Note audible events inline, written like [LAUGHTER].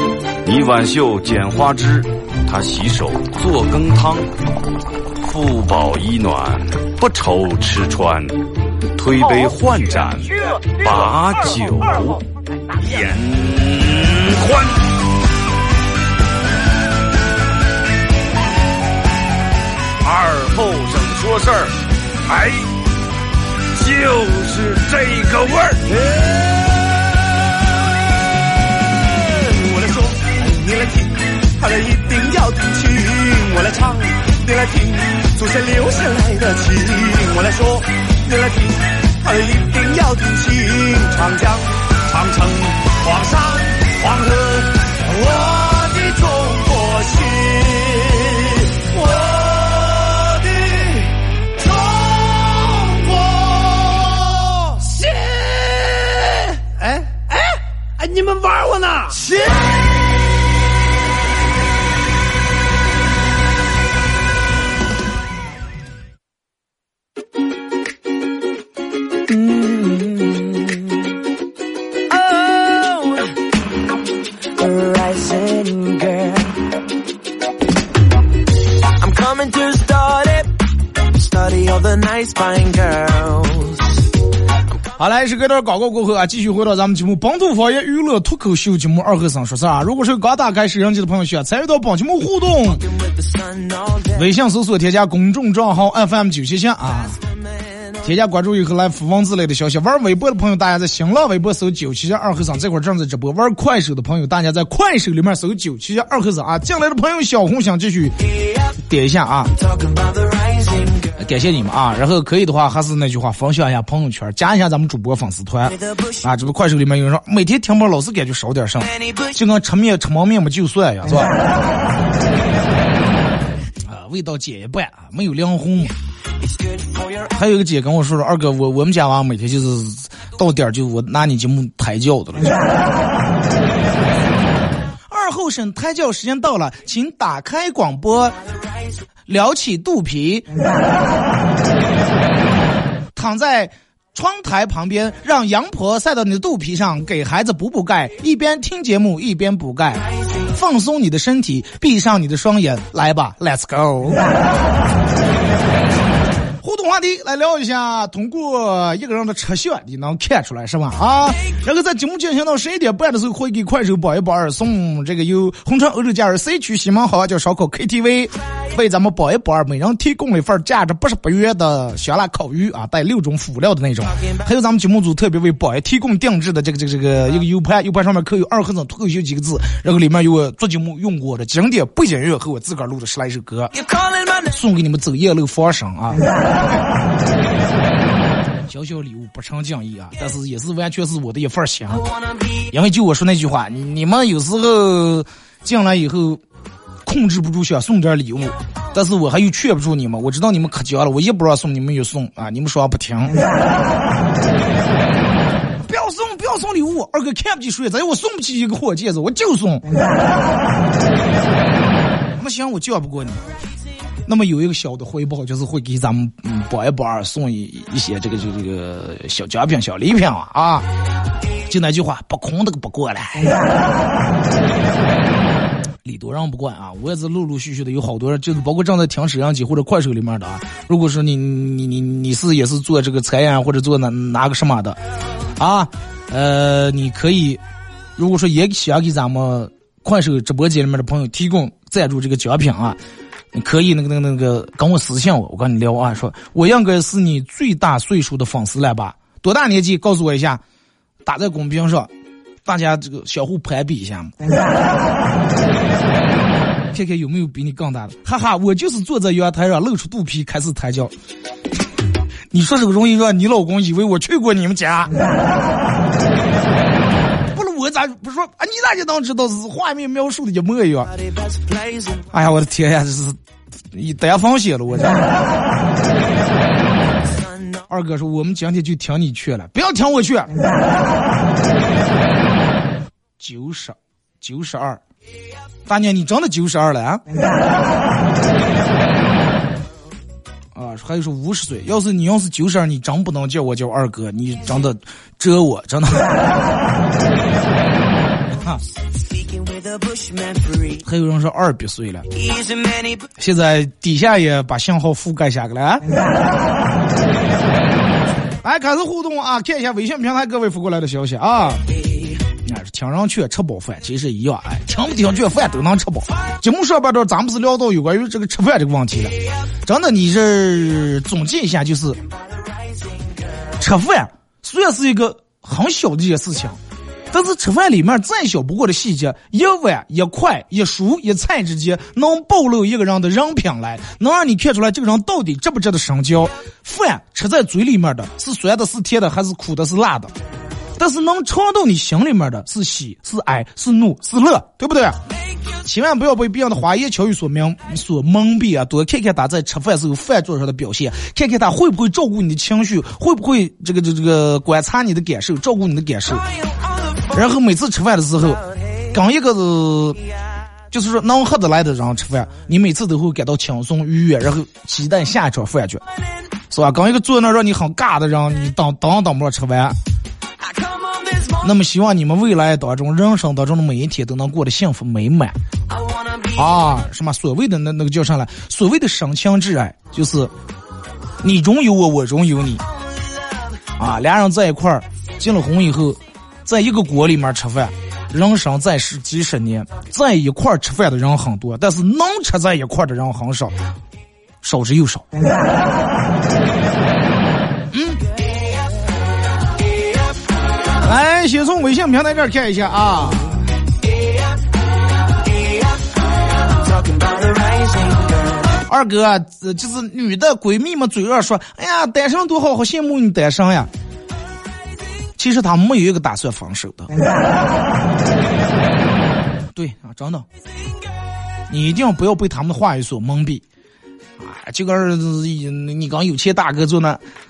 你挽袖剪花枝，他洗手做羹汤。腹饱衣暖，不愁吃穿。推杯换盏，把酒言欢。二后生说事儿，哎，就是这个味儿。我来说，你来听，他的一定要听清。我来唱，你来听，祖先留下来的情。我来说，你来听。一定要听清，长江、长城、黄山、黄河，我的中国心，我的中国心。哎哎哎，你们玩我呢？心。来，是隔段广告过后啊，继续回到咱们节目《本土方言娱乐脱口秀》节目二和尚说事啊。如果是刚打开摄像机的朋友，需要参与到本节目互动，微信搜索添加公众账号 FM 九七七啊，添加关注以后来发文字类的消息。玩微博的朋友，大家在新浪微博搜九七七二和尚，这会儿正在直播。玩快手的朋友，大家在快手里面搜九七七二和尚啊。进来的朋友，小红想继续点一下啊。感谢你们啊！然后可以的话，还是那句话，分享一下朋友圈，加一下咱们主播粉丝团啊！这个快手里面有人说，每天听播老是感觉少点声，就跟吃面吃毛面嘛就算一样，是吧？啊，味道减一半，没有亮红。还有一个姐跟我说说，二哥，我我们家娃每天就是到点就我拿你节目抬轿的了。[LAUGHS] 二后生胎教时间到了，请打开广播。撩起肚皮，躺在窗台旁边，让羊婆晒到你的肚皮上，给孩子补补钙，一边听节目一边补钙，放松你的身体，闭上你的双眼，来吧，Let's go。话题来聊一下，通过一个人的车相你能看出来是吧？啊，然后在节目进行到十一点半的时候，会给快手包一榜二送这个由红川欧洲假日 C 区西门好啊叫烧烤 KTV 为咱们包一榜二，每人提供了一份价值八十八元的香辣烤鱼啊，带六种辅料的那种，还有咱们节目组特别为榜一提供定制的这个这个这个一个 U 盘，U 盘上面刻有二和尚脱口秀几个字，然后里面有我做节目用过的经典背景乐和我自个儿录的十来首歌，送给你们走夜路放声啊。小小礼物不成敬意啊，但是也是完全是我的一份心。因为就我说那句话，你们有时候进来以后控制不住想送点礼物，但是我还又劝不住你们。我知道你们可犟了，我一不让送你们就送啊，你们说话不听。[LAUGHS] 不要送，不要送礼物，二哥看不起谁？咱我送不起一个火戒指，我就送。那行，我犟不过你。那么有一个小的回报，就是会给咱们嗯包一包二送一一些这个这个这个小奖品、小礼品啊啊！就那句话，不空的不过来。[LAUGHS] 礼多让不惯啊！我也是陆陆续续的有好多人，就是包括正在听摄像机或者快手里面的啊。如果说你你你你是也是做这个餐饮或者做哪哪个什么的啊，呃，你可以如果说也想给咱们快手直播间里面的朋友提供赞助这个奖品啊。你可以那个那个那个跟我私信我，我跟你聊啊，说我应该是你最大岁数的粉丝了吧？多大年纪？告诉我一下，打在公屏上，大家这个相互攀比一下嘛，[LAUGHS] 看看有没有比你更大的。哈哈，我就是坐在阳台上露出肚皮开始抬轿。你说这个容易让你老公以为我去过你们家？我咋不说啊？你咋就能知道是画面描述的一模一样？哎呀，我的天呀，这是一单方写了我这。[LAUGHS] 二哥说：“我们今天就听你劝了，不要听我劝。”九十，九十二，大娘，你真的九十二了啊？还有说五十岁，要是你要是九十二，你真不能叫我叫二哥，你真的折我，真的。[LAUGHS] 还有人说二百岁了，现在底下也把信号覆盖下来了。来 [LAUGHS] 开始互动啊！看一下微信平台各位发过来的消息啊。听人劝吃饱饭，其实一样哎，听不听劝饭都能吃饱。节目上半段咱们是聊到有关于这个吃饭这个问题了。真的，你这总结一下就是，吃饭虽然是一个很小的一件事情。但是吃饭里面再小不过的细节，一碗一块一蔬一菜之间，能暴露一个人的人品来，能让你看出来这个人到底值不值得深交。饭吃在嘴里面的是酸的，是甜的，还是苦的，是辣的？但是能尝到你心里面的是喜是哀是怒是乐，对不对？千万不要被别人的花言巧语所蒙所蒙蔽啊！多看看他在吃饭时候饭桌上的表现，看看他会不会照顾你的情绪，会不会这个这个这个观察你的感受，照顾你的感受。然后每次吃饭的时候，跟一个是，就是说能合得来的人吃饭，你每次都会感到轻松愉悦，然后期待下一场饭局，是吧？跟一个坐那让你很尬的人，你当当当不着吃饭。那么希望你们未来当中人生当中的每一天都能过得幸福美满。啊，什么所谓的那那个叫啥来？所谓的深情挚爱，就是你中有我，我中有你。啊，俩人在一块儿结了婚以后。在一个锅里面吃饭，人生在世几十年，在一块儿吃饭的人很多，但是能吃在一块儿的人很少，少之又少。[LAUGHS] 嗯，来，先从微信平台这儿看一下啊。二哥，就是女的闺蜜们嘴上说：“哎呀，单身多好，好羡慕你单身呀。”其实他没有一个打算分手的，对啊，真的，你一定不要被他们的话语所蒙蔽啊！就跟你刚有钱大哥坐那，